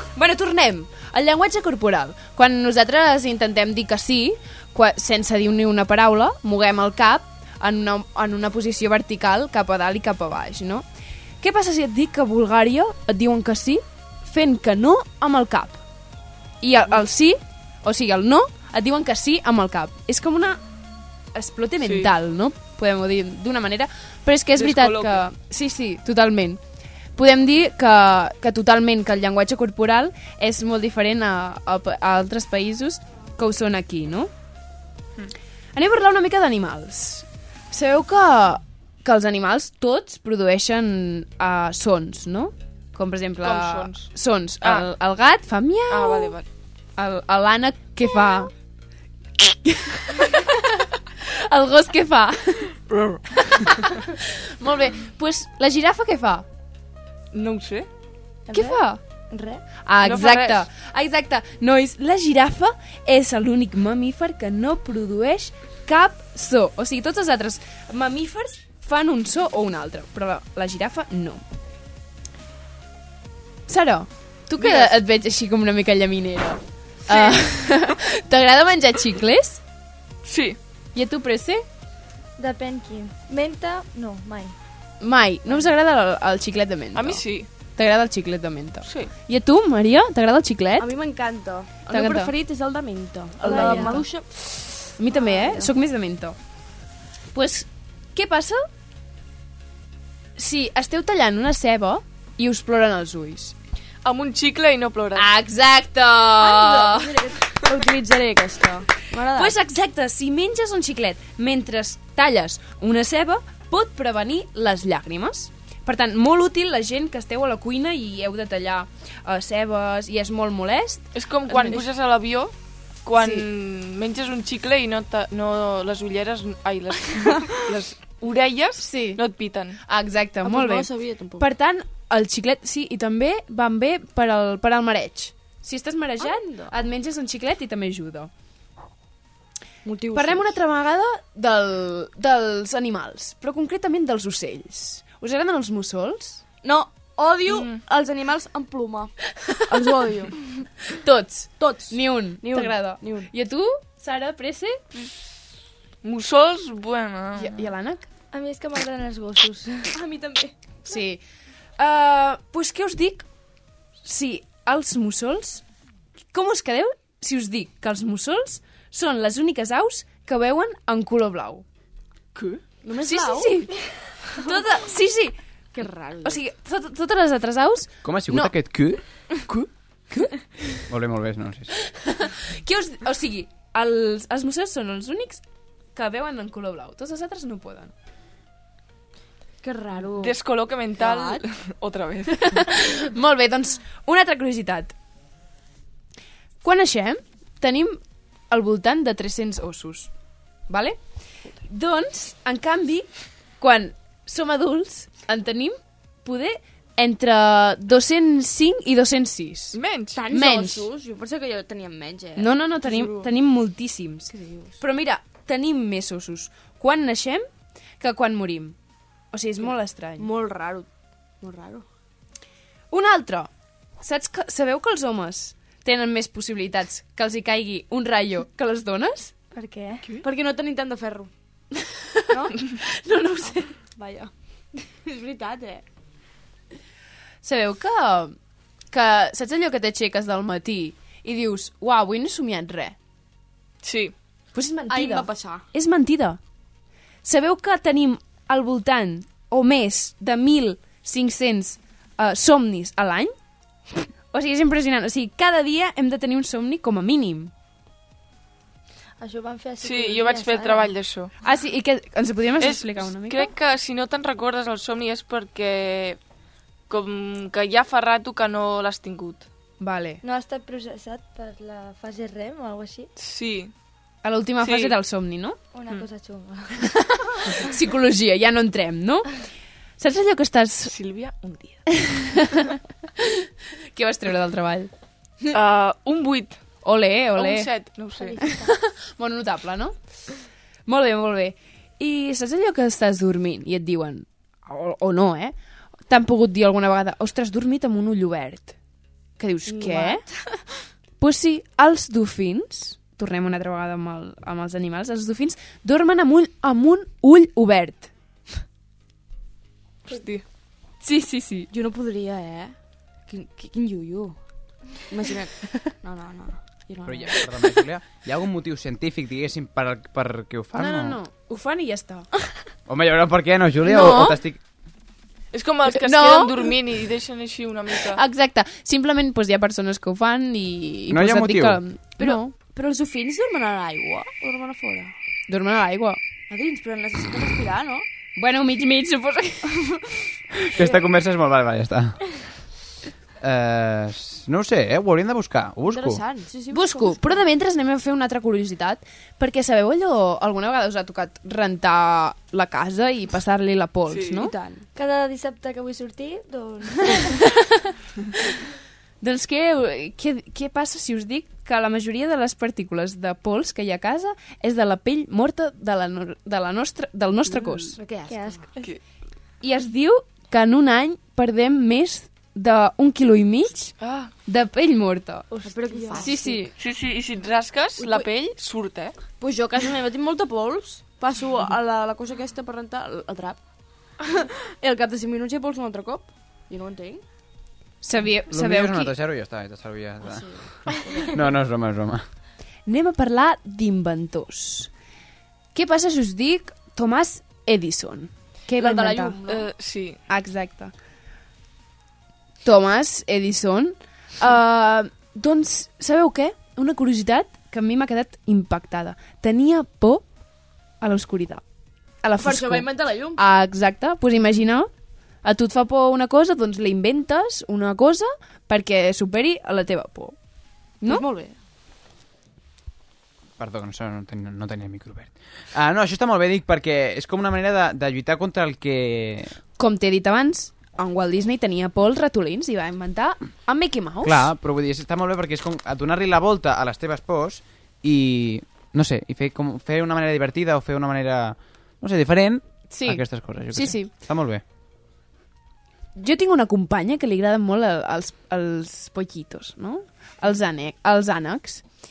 Bueno, tornem. El llenguatge corporal. Quan nosaltres intentem dir que sí, sense dir ni una paraula, moguem el cap en una, en una posició vertical cap a dalt i cap a baix, no? Què passa si et dic que a Bulgària et diuen que sí fent que no amb el cap? I el, el sí, o sigui, el no, et diuen que sí amb el cap. És com una explote Sí. mental, no? Podem dir d'una manera, però és que és veritat que... Sí, sí, totalment. Podem dir que, que totalment que el llenguatge corporal és molt diferent a, a, a altres països que ho són aquí, no? Anem a parlar una mica d'animals. Sabeu que, que els animals tots produeixen uh, sons, no? Com per exemple... Com sons? Sons. Ah. El, el gat fa miau. Ah, vale, vale. L'ànec què fa? el gos què fa? Molt bé. Doncs pues, la girafa què fa? No ho sé. Què fa? Res. Ah, No fa exacte. Ah, exacte. Nois, la girafa és l'únic mamífer que no produeix cap so. O sigui, tots els altres mamífers fan un so o un altre, però la, la girafa no. Sara, tu que Digues. et veig així com una mica llaminera. Sí. Uh, T'agrada menjar xicles? Sí. I a tu, Presse? Depèn qui. Menta, no, mai. Mai. No us agrada el, el xiclet de menta? A mi sí. T'agrada el xiclet de menta? Sí. I a tu, Maria? T'agrada el xiclet? A mi m'encanta. El meu preferit és el de menta. El El de de maduixa... A mi també, eh? Soc més de menta. pues, Què passa si esteu tallant una ceba i us ploren els ulls? Amb un xicle i no plores. Exacte! Mira, la utilitzaré, aquesta. M'ha agradat. Pues exacte, si menges un xiclet mentre talles una ceba, pot prevenir les llàgrimes. Per tant, molt útil la gent que esteu a la cuina i heu de tallar uh, cebes i és molt molest. És com quan Es puges a l'avió, quan Sí. menges un xicle i no, ta, no les ulleres... Ai, les, les orelles Sí. no et piten. Ah, Exacte, Ah, molt bé. No sabia, tampoc. Per tant, el xiclet, sí, i també van bé per al, per al mareig. Si estàs marejat, Anda. et menges un xiclet i també ajuda. Motius. Parlem una altra vegada del, dels animals, però concretament dels ocells. Us agraden els mussols? No, odio mm. els animals amb pluma. Els odio. Tots. Tots. Ni un. Ni un, T'agrada? ni un. I a tu, Sara, Presse? Mussols, bueno... I, I a l'ànec? A mi és que m'agraden els gossos. A mi també. Sí. Uh, pues què us dic? Si els mussols... Com us quedeu si us dic que els mussols són les úniques aus que veuen en color blau? Què? Només Sí, blau? sí, sí. Tota, sí, sí. Que raro. O sigui, tot, totes les altres aus... Com ha sigut No. aquest Q? Q? Q? Molt bé, molt bé, no, sí, sí. Què us, o sigui, els, els mussols són els únics que veuen en color blau. Tots els altres no poden. Que raro. Descoloque mental, otra vez. Molt bé, doncs, una altra curiositat. Quan naixem, tenim al voltant de 300 ossos. Vale? Doncs, en canvi, quan som adults, en tenim poder entre 205 i 206. Menys. Tants menys. ossos? Jo pensava que jo tenia menys, eh? No, no, no, tenim, Juro. tenim moltíssims. Què dius? Però mira, tenim més ossos quan naixem que quan morim. O sigui, és molt estrany. Molt raro. Molt raro. Un altre. Saps que, sabeu que els homes tenen més possibilitats que els hi caigui un rayo que les dones? Per què? Perquè no tenim tant de ferro. No? No, no ho sé. Vaja. És veritat, eh? Sabeu que... que saps allò que t'aixeques del matí i dius, uau, avui no he somiat res? Sí. Pues és Ahir em mentida. va passar. És mentida. Sabeu que tenim al voltant o més de 1.500 uh, somnis a l'any? O sigui, és impressionant. O sigui, cada dia hem de tenir un somni com a mínim. Això ho van fer a Sí, jo vaig fer el treball d'això. Ah, sí? I què? Ens ho podríem És- explicar una mica? Crec que si no te'n recordes el somni és perquè com que ja fa rato que no l'has tingut. Vale. No ha estat processat per la fase REM o alguna així? Sí. A l'última Sí. fase del somni, no? Una cosa xunga. Psicologia, ja no entrem, no? Saps allò que estàs... Sílvia, un dia. Què vas treure del treball? Uh, un 8 Olé, o olé. un 7, no ho sé. Molt notable, no? Molt bé, molt bé. I saps allò que estàs dormint i et diuen, o, o no, eh? T'han pogut dir alguna vegada, ostres, has dormit amb un ull obert. Que dius, què? Doncs pues sí, els dofins, tornem una altra vegada amb, el, amb els animals, els dofins dormen amb, ull, amb un ull obert. Hosti. Sí, sí, sí. Jo no podria, eh? Quin, quin, quin iuiu. Imagina't. No, no, no. No, Però no. ja, perdona, Júlia, hi ha algun motiu científic, diguéssim, per, per què ho fan? No, no, no, ho fan i ja està. Home, hi haurà per què, no, Júlia? No. O, o t'estic... És com els que es No. queden dormint i deixen així una mica. Exacte. Simplement doncs, hi ha persones que ho fan i... i No hi ha doncs, motiu? Que... Però, No, però els dofins dormen a l'aigua o dormen a fora? dormen a l'aigua. A dins, però necessiten respirar, no? Bueno, mig, mig, suposo que... Aquesta conversa és molt... Vale, vale, ja està. Uh, no ho sé, eh? Ho hauríem de buscar. Ho busco. Interessant. Sí, sí, Busco, però de mentre anem a fer una altra curiositat, perquè sabeu allò, alguna vegada us ha tocat rentar la casa i passar-li la pols, Sí. no? I tant. Cada dissabte que vull sortir, doncs... Doncs què, què, què passa si us dic que la majoria de les partícules de pols que hi ha a casa és de la pell morta de la, no- de la nostra, del nostre cos? Però què Que asco. asc. I es diu que en un any perdem més d'un quilo i mig Ah, de pell morta. Però què fas? Sí, sí. sí, sí, i si et rasques, la pell surt, eh? Pues jo a casa meva tinc molta pols. Passo a la, la cosa aquesta per rentar el, el drap. I al cap de 5 minuts ha pols un altre cop. Jo no ho entenc. Sabia, sabeu qui... netejar-ho i ja està, i te servia. Ja està. No, no és broma, és broma. Anem a parlar d'inventors. Què passa si us dic Tomàs Edison. Què va La de la inventar? llum, no? Eh, sí. Exacte. Thomas Edison. Uh, doncs, sabeu què? Una curiositat que a mi m'ha quedat impactada. Tenia por a l'oscuritat. A la Per foscor. això va inventar la llum. Ah, exacte. Doncs pues imagina, a tu et fa por una cosa, doncs la inventes una cosa perquè superi a la teva por. No? Doncs molt bé. Perdó, que no, no, tenia, no tenia el micro obert. Ah, no, això està molt bé, dic, perquè és com una manera de, de lluitar contra el que... Com t'he dit abans, en Walt Disney tenia por als ratolins i va inventar en Mickey Mouse. Clar, però vull dir, està molt bé perquè és com a donar-li la volta a les teves pors i, no sé, i fer, com, fer una manera divertida o fer una manera, no sé, diferent Sí. a aquestes coses. Jo Sí, sé. sí. Està molt bé. Jo tinc una companya que li agraden molt el- els, els pollitos, no? Els, ànec, els ànecs.